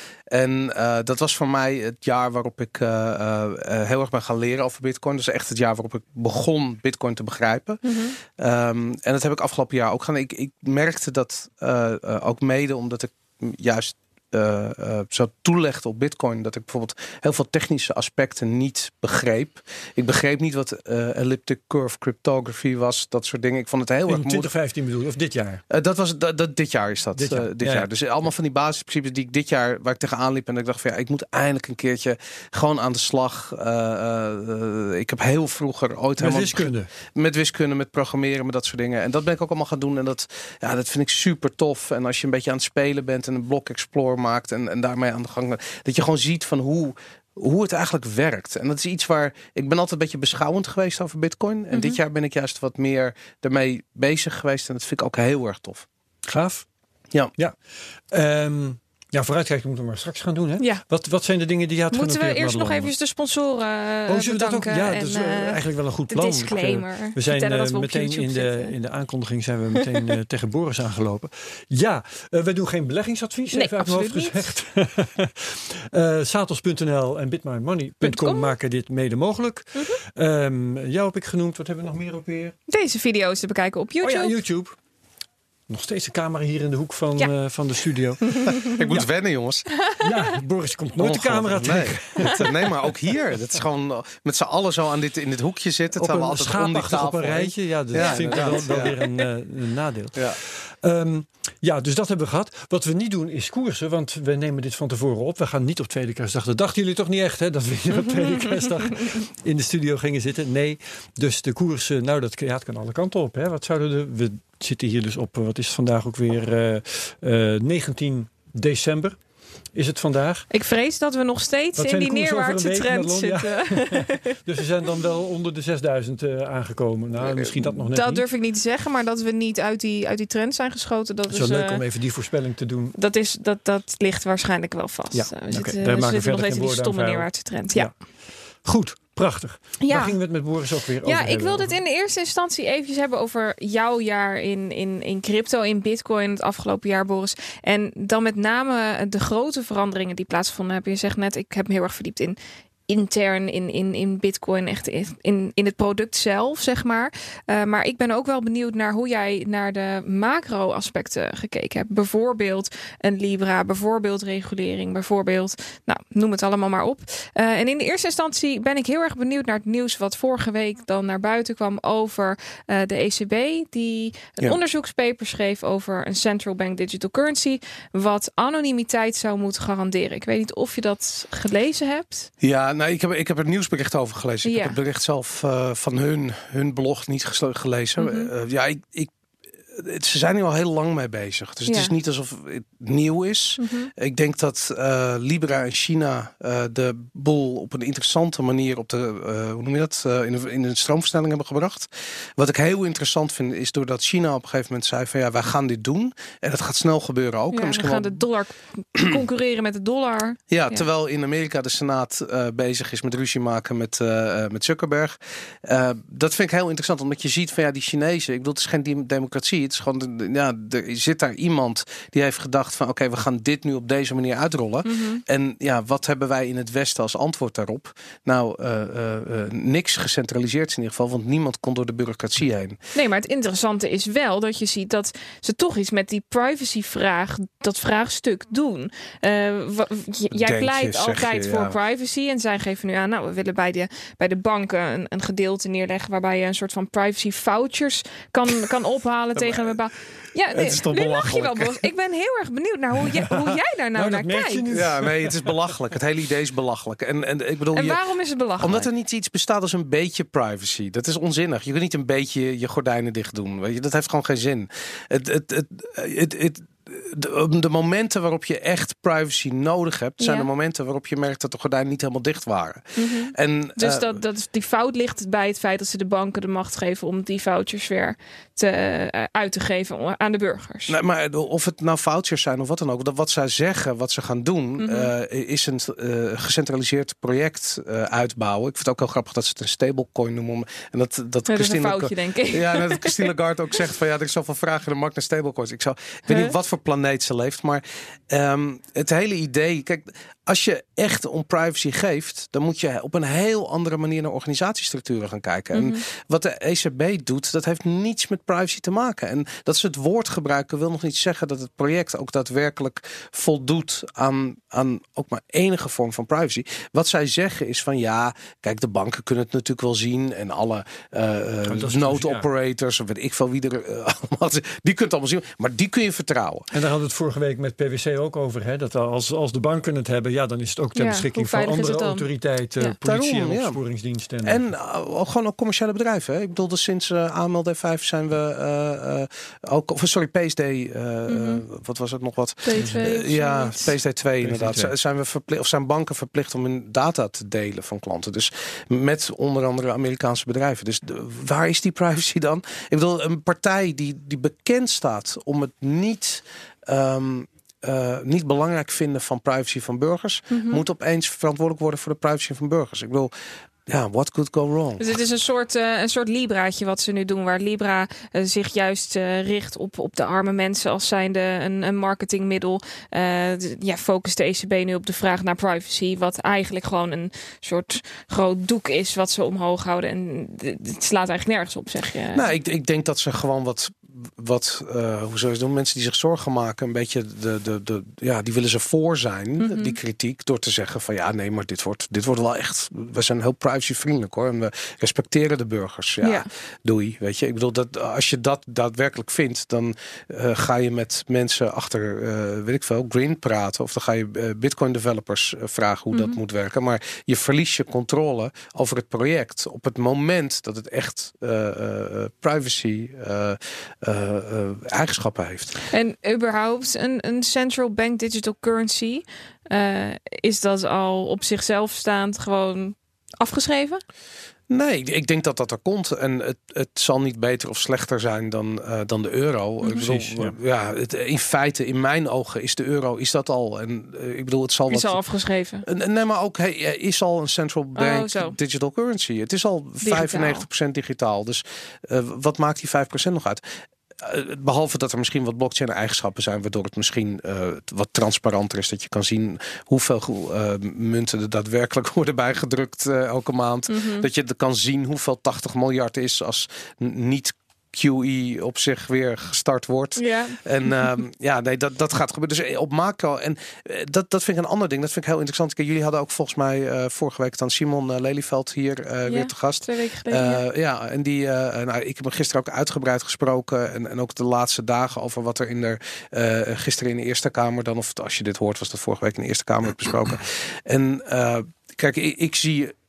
En eh, dat was voor mij het jaar waarop ik heel erg ben gaan leren over Bitcoin. Is echt het jaar waarop ik begon Bitcoin te begrijpen. Mhm. Ehm, en dat heb ik afgelopen jaar ook gedaan. Ik, ik merkte dat ook mede omdat ik juist eh, eh, zo toelegde op Bitcoin. Dat ik bijvoorbeeld heel veel technische aspecten niet begreep. Ik begreep niet wat eh, elliptic curve cryptography was. Dat soort dingen. Ik vond het heel In erg moeilijk. 2015 bedoel je, of dit jaar? Dat was dat, dat, dit jaar is dat. Dit jaar, dit ja, jaar. ja. Dus allemaal van die basisprincipes die ik dit jaar waar ik tegenaan liep en ik dacht van ja, ik moet eindelijk een keertje gewoon aan de slag. Ik heb heel vroeger ooit Met helemaal wiskunde. met wiskunde, met programmeren, met dat soort dingen. En dat ben ik ook allemaal gaan doen. En dat, ja, dat vind ik super tof. En als je een beetje aan het spelen bent en een blok explore maakt en, en daarmee aan de gang dat je gewoon ziet van hoe, hoe het eigenlijk werkt. En dat is iets waar ik ben altijd een beetje beschouwend geweest over Bitcoin. En dit jaar ben ik juist wat meer ermee bezig geweest. En dat vind ik ook heel erg tof. Gaaf. Ja. Ja, Ehm, ja vooruitkijken moeten we maar straks gaan doen. Hè? Ja. Wat, wat zijn de dingen die je had Moeten we eerst nog even de sponsoren eh, Oh, we dat ook? Ja, dat is eh, eh, eigenlijk wel een goed de plan. disclaimer. Eh, We zijn eh, we meteen YouTube in de, zitten. in de aankondiging zijn we meteen eh, tegen Boris aangelopen. Ja, eh, we doen geen beleggingsadvies. Nee, even uit absoluut niet. gezegd. Eh Satos.nl en bitmymoney.com .com. maken dit mede mogelijk. Mhm. Ehm, jou heb ik genoemd. Wat hebben we nog meer op weer? Deze video's te bekijken op YouTube. Oh ja, YouTube. Nog steeds een camera hier in de hoek van, Ja. eh, van de studio. Ik moet wennen, jongens. ja, Boris komt nooit de camera tegen. Nee. Het- nee, maar ook hier. Dat is gewoon eh, met z'n allen zo aan dit, in dit hoekje zitten. Op terwijl we een altijd om die schaapachtig op een rijtje. Ja, dat Ja, vind ik wel, wel ja. weer een, eh, een nadeel. Ja. Ja, dus dat hebben we gehad. Wat we niet doen is koersen, want we nemen dit van tevoren op. We gaan niet op tweede kerstdag. Dat dachten jullie toch niet echt, hè? Dat we hier op tweede kerstdag in de studio gingen zitten. Nee, dus de koersen, nou, dat, ja, het kan alle kanten op. Hè? Wat zouden de, we zitten hier dus op, eh, wat is het vandaag ook weer? eh, eh, 19 december is het vandaag. Ik vrees dat we nog steeds in die neerwaartse trend zitten. Dus we zijn dan wel onder de 6000 eh, aangekomen. Nou, misschien dat nog net Dat niet. durf ik niet te zeggen, maar dat we niet uit die, uit die trend zijn geschoten. Dat Het is leuk eh, om even die voorspelling te doen. dat, is, dat, dat ligt waarschijnlijk wel vast. Ja, Eh, we oké. zitten, we nog steeds in die stomme neerwaartse trend. Ja, Goed, prachtig. Daar ja. gingen we het met Boris ook weer over ja ik wilde het in de eerste instantie eventjes hebben over jouw jaar in, in, in crypto, in bitcoin het afgelopen jaar, Boris. En dan met name de grote veranderingen die plaatsvonden hebben. Je zegt net, ik heb me heel erg verdiept in intern in, in, in Bitcoin, echt in, in het product zelf, zeg maar. Uh, maar ik ben ook wel benieuwd naar hoe jij naar de macro-aspecten gekeken hebt. Bijvoorbeeld een Libra, bijvoorbeeld regulering, bijvoorbeeld, nou, noem het allemaal maar op. Uh, en in de eerste instantie ben ik heel erg benieuwd naar het nieuws wat vorige week dan naar buiten kwam over uh, de ECB, die een ja. onderzoekspaper schreef over een central bank digital currency, wat anonimiteit zou moeten garanderen. Ik weet niet of je dat gelezen hebt. Ja, nou, ik heb, ik heb er nieuwsbericht over gelezen. Ik Ja. heb het bericht zelf eh, van hun, hun blog niet gelezen. Mhm. Eh, ja, ik, ik, het- ze zijn er al heel lang mee bezig. Dus het is niet alsof het nieuw is. Mhm. Ik denk dat eh, Libra en China eh, de boel op een interessante manier op de, eh, hoe noem je dat, in, de, in de stroomversnelling hebben gebracht. Wat ik heel interessant vind, is doordat China op een gegeven moment zei van ja, wij gaan dit doen. En dat gaat snel gebeuren ook. Ja, en we misschien gaan wel de dollar concurreren met de dollar. ja, Ja. terwijl in Amerika de Senaat bezig is met ruzie maken met, met Zuckerberg. Dat vind ik heel interessant, omdat je ziet van ja, die Chinezen, ik bedoel, het is geen dem- democratie. Is gewoon, ja, er zit daar iemand die heeft gedacht van oké, we gaan dit nu op deze manier uitrollen. Mhm. En ja, wat hebben wij in het Westen als antwoord daarop? Nou, eh, eh, eh, niks gecentraliseerd in ieder geval, want niemand kon door de bureaucratie heen. Nee, maar het interessante is wel dat je ziet dat ze toch iets met die privacyvraag, dat vraagstuk doen. J- jij pleit altijd je, voor ja. privacy en zij geven nu aan, nou, we willen bij de, bij de banken een, een gedeelte neerleggen waarbij je een soort van privacy vouchers kan, kan ophalen tegen een bepaald. Ja, nee, is toch nu lach je wel? Bos. Ik ben heel erg benieuwd naar hoe jij, hoe jij daar nou, Nou, naar kijkt. niet. Ja, nee, het is belachelijk. Het hele idee is belachelijk. En, en ik bedoel, En je, waarom is het belachelijk? Omdat er niet iets bestaat als een beetje privacy. Dat is onzinnig. Je kunt niet een beetje je gordijnen dicht doen. Weet je? Dat heeft gewoon geen zin. Het, het, het, het, het- de, de momenten waarop je echt privacy nodig hebt, zijn Ja. de momenten waarop je merkt dat de gordijnen niet helemaal dicht waren. Mhm. En, Dus eh, dat, dat, die fout ligt bij het feit dat ze de banken de macht geven om die vouchers weer te, eh, uit te geven aan de burgers. Nee, maar of het nou vouchers zijn of wat dan ook, dat wat zij zeggen, wat ze gaan doen, Mhm. eh, is een eh, gecentraliseerd project uitbouwen. Ik vind het ook heel grappig dat ze het een stablecoin noemen. En dat, dat een Christine foutje, denk ik. Ja, dat Christine Lagarde ook zegt van ja, er is zoveel vragen in de markt naar stablecoins. Ik, zou, ik weet Huh? niet op wat voor planeet ze leeft, maar ehm, het hele idee, kijk, als je echt om privacy geeft, dan moet je op een heel andere manier naar organisatiestructuren gaan kijken. Mhm. En wat de ECB doet, dat heeft niets met privacy te maken. En dat ze het woord gebruiken, wil nog niet zeggen dat het project ook daadwerkelijk voldoet aan, aan ook maar enige vorm van privacy. Wat zij zeggen is van ja, kijk, de banken kunnen het natuurlijk wel zien en alle eh eh, dus, node ja. of weet ik veel wie er eh, allemaal is, die kunt het allemaal zien, maar die kun je vertrouwen. En daar hadden we het vorige week met PwC ook over. Hè? Dat als, als de banken het hebben, ja, dan is het ook ter Ja, beschikking van andere autoriteiten, Ja. politie Daarom, en opsporingsdiensten. En, En uh, gewoon ook commerciële bedrijven. Hè? Ik bedoel, dus sinds uh, AML D5 zijn we eh, eh, ook, of sorry, PSD, eh, Mhm. eh, wat was het nog wat? P2 of Eh, ja, zoiets. PSD2 inderdaad. PSD2. Z- Zijn, we verplicht, of zijn banken verplicht om hun data te delen van klanten? Dus met onder andere Amerikaanse bedrijven. Dus de- waar is die privacy dan? Ik bedoel, een partij die, die bekend staat om het niet. ehm, eh, niet belangrijk vinden van privacy van burgers, Mhm. moet opeens verantwoordelijk worden voor de privacy van burgers. Ik bedoel, ja, what could go wrong? Dus het is een soort, eh, een soort Libraatje wat ze nu doen, waar Libra eh, zich juist richt op, op de arme mensen als zijnde een, een marketingmiddel. Ja, focust de ECB nu op de vraag naar privacy, wat eigenlijk gewoon een soort groot doek is wat ze omhoog houden. En het slaat eigenlijk nergens op, zeg je. Nou, ik, ik denk dat ze gewoon wat, wat uh, hoe zou je het doen? Mensen die zich zorgen maken, een beetje de, de, de, ja, die willen ze voor zijn, Mhm. die kritiek, door te zeggen van ja, nee, maar dit wordt, dit wordt wel echt, we zijn heel privacyvriendelijk hoor, en we respecteren de burgers. Ja, Ja. doei, weet je. Ik bedoel dat als je dat daadwerkelijk vindt, dan uh, ga je met mensen achter, uh, weet ik veel, Green praten, of dan ga je Bitcoin developers vragen hoe Mhm. dat moet werken, maar je verliest je controle over het project op het moment dat het echt privacy eigenschappen heeft. En überhaupt een, een central bank digital currency, uh, is dat al op zichzelf staand gewoon afgeschreven? Nee, ik denk dat dat er komt. En het, het zal niet beter of slechter zijn dan, uh, dan de euro. Precies, ik bedoel, ja. ja het, in feite, in mijn ogen, is de euro is dat al. En uh, ik bedoel, het zal. Is wat, al afgeschreven. Nee, maar ook hey, is al een central bank oh, digital currency. Het is al digitaal. 95% digitaal. Dus uh, wat maakt die 5% nog uit? Uh, behalve dat er misschien wat blockchain-eigenschappen zijn, waardoor het misschien uh, wat transparanter is. Dat je kan zien hoeveel uh, munten er daadwerkelijk worden bijgedrukt uh, elke maand. Mhm. Mm -hmm. Dat je kan zien hoeveel 80 miljard is als niet QE op zich weer gestart wordt. Ja. En ehm, ja, nee, dat, dat gaat gebeuren. Dus op macro. En eh, dat, dat vind ik een ander ding. Dat vind ik heel interessant. Kijk, jullie hadden ook volgens mij eh, vorige week dan Simon Lelyveld hier uh, weer te gast. Twee weken geleden. Ja. ja. en die, nou, ik heb hem gisteren ook uitgebreid gesproken. En, en ook de laatste dagen over wat er in de, gisteren in de Eerste Kamer dan, of als je dit hoort, was dat vorige week in de Eerste Kamer besproken. en kijk, ik, ik zie